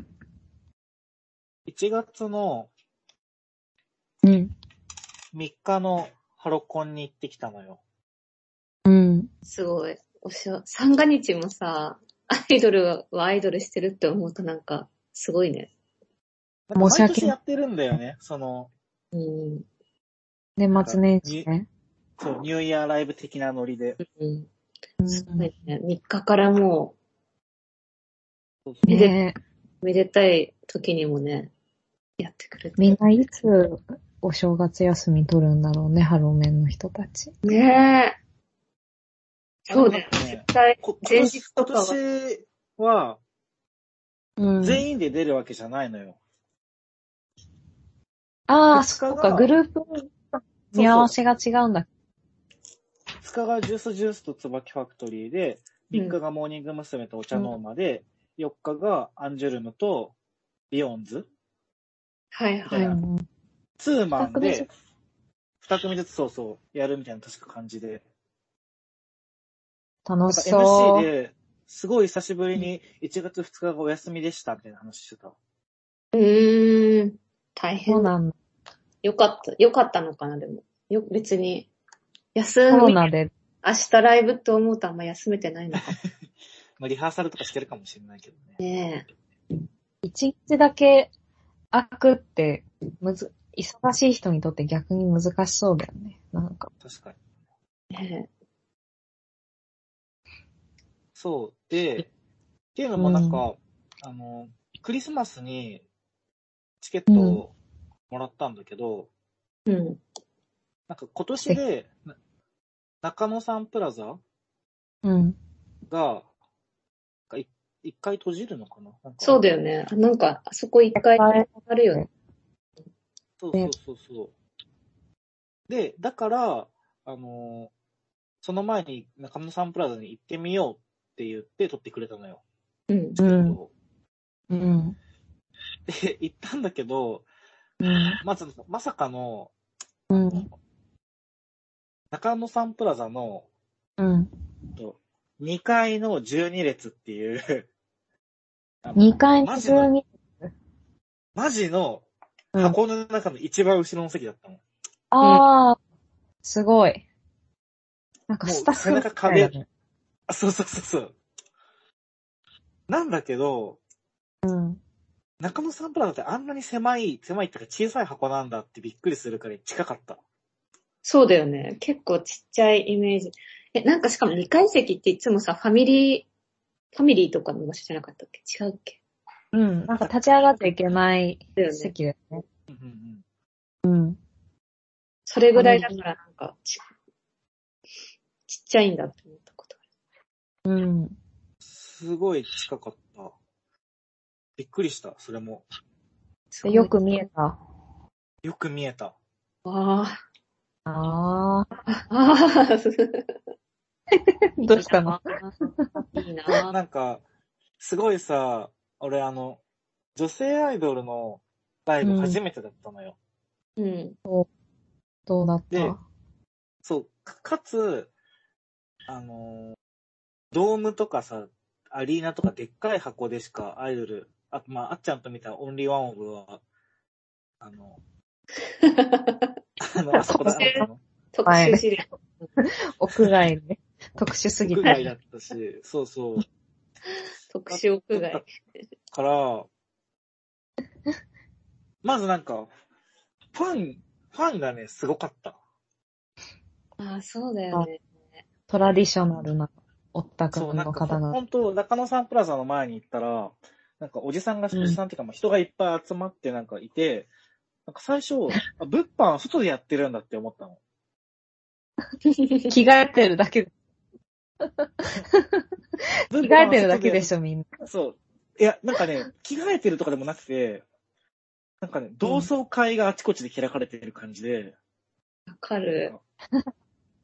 1月のうん。 3日のハロコンに行ってきたのよ。うん。すごい。おしゃ、三が日もさ、アイドルはアイドルしてるって思うとなんか、すごいね。なんか申し訳毎年やってるんだよね。その、うん。年末年始ね。そう、ニューイヤーライブ的なノリで。うん。うんすごいね。3日からもねえう、めでたい時にもね、やってくれて。みんないつお正月休み取るんだろうね、ハロメンの人たち。ねえ。そうだよあのなんか絶ね。対、こ今前年日とかは今年はうん。全員で出るわけじゃないのよ。ああ、二日そうがか、グループ見合わせが違うんだ。 2日がジュースジュースと椿ファクトリーで、3日がモーニング娘。とお茶の間で、4日がアンジュルムとビヨンズ。はいはそうい。だうんツーマン二組ずで、2組ずつそうそう、やるみたいな確か感じで。楽なんしか MC そう。で、すごい久しぶりに1月2日がお休みでしたみたいな話してた。うーん。大そう変だ。なんだ。よかった、よかったのかな、でも。よ、別に。コ休ロみ、明ナで。日ライブって思うとあんま休めてないのかまあ、リハーサルとかしてるかもしれないけどね。ね。一日だけ開くって、むず、忙しい人にとって逆に難しそうだよね。なんか。確かに。ねそう。で、っていうのもなんか、あの、クリスマスにチケットをもらったんだけど、え。うん。なんか今年で、な中野サンプラザうん。が、なんかい一回閉じるのかななんかそうだよね。あなんか、あそこ一回あれあるよね。そうそうそうそう。で、だから、あのーその前に中野サンプラザに行ってみようって言って撮ってくれたのよ。うん。チケットをうん。で、行ったんだけど、うん。まず、まさかの、うん。中野サンプラザのうん。 2階の12列っていう、あの2階マのジの、 12、マジのうん箱の中の一番後ろの席だったの。ああ、すごい。なんかスタッフもう背中壁みたいあそうそうそうそう。なんだけど、だね中野サンプラザってあんなに狭い、狭いっていうか小さい箱なんだってびっくりするくらい近かった。そうだよね。結構ちっちゃいイメージ。え、なんかしかも2階席っていつもさ、ファミリー、ファミリーとかの場所じゃなかったっけ違うっけうん。うん。なんか立ち上がっていけないだよね。席だよね。うんうんうんうん。それぐらいだからなんかち、ちっちゃいんだって思ったことがうん。すごい近かった。びっくりした、それも。あでる。よく見えた。よく見えた。わあ。ああ。ああ。 どうしたのいいなぁ。なんか、すごいさ、俺あの、女性アイドルのライブ初めてだったのよ。うん。どうだったでそう、かかつ、あのードームとかさ、アリーナとかでっかい箱でしかアイドル、あ、まあ、あっちゃんと見たオンリーワンオブは、あの、あの、あそこだったの。特集資料。屋外で。特殊すぎ屋外て。だったし、そうそう。特集屋外。から、まずなんか、ファン、ファンがね、すごかった。ああ、そうだよね。トラディショナルなオタクそう、なんのか、方が。本当中野サンプラザの前に行ったら、なんか、おじさんが、うんおじさんっていうか、まあ人がいっぱい集まって、なんかいて、なんか最初、あ物販外でやってるんだって思ったの。着替えてるだけで。着着替えてるだけでしょ、みんな。ょ。そう。いや、なんかね、着替えてるとかでもなくて、なんかね、同窓会があちこちで開かれてる感じで、わかる。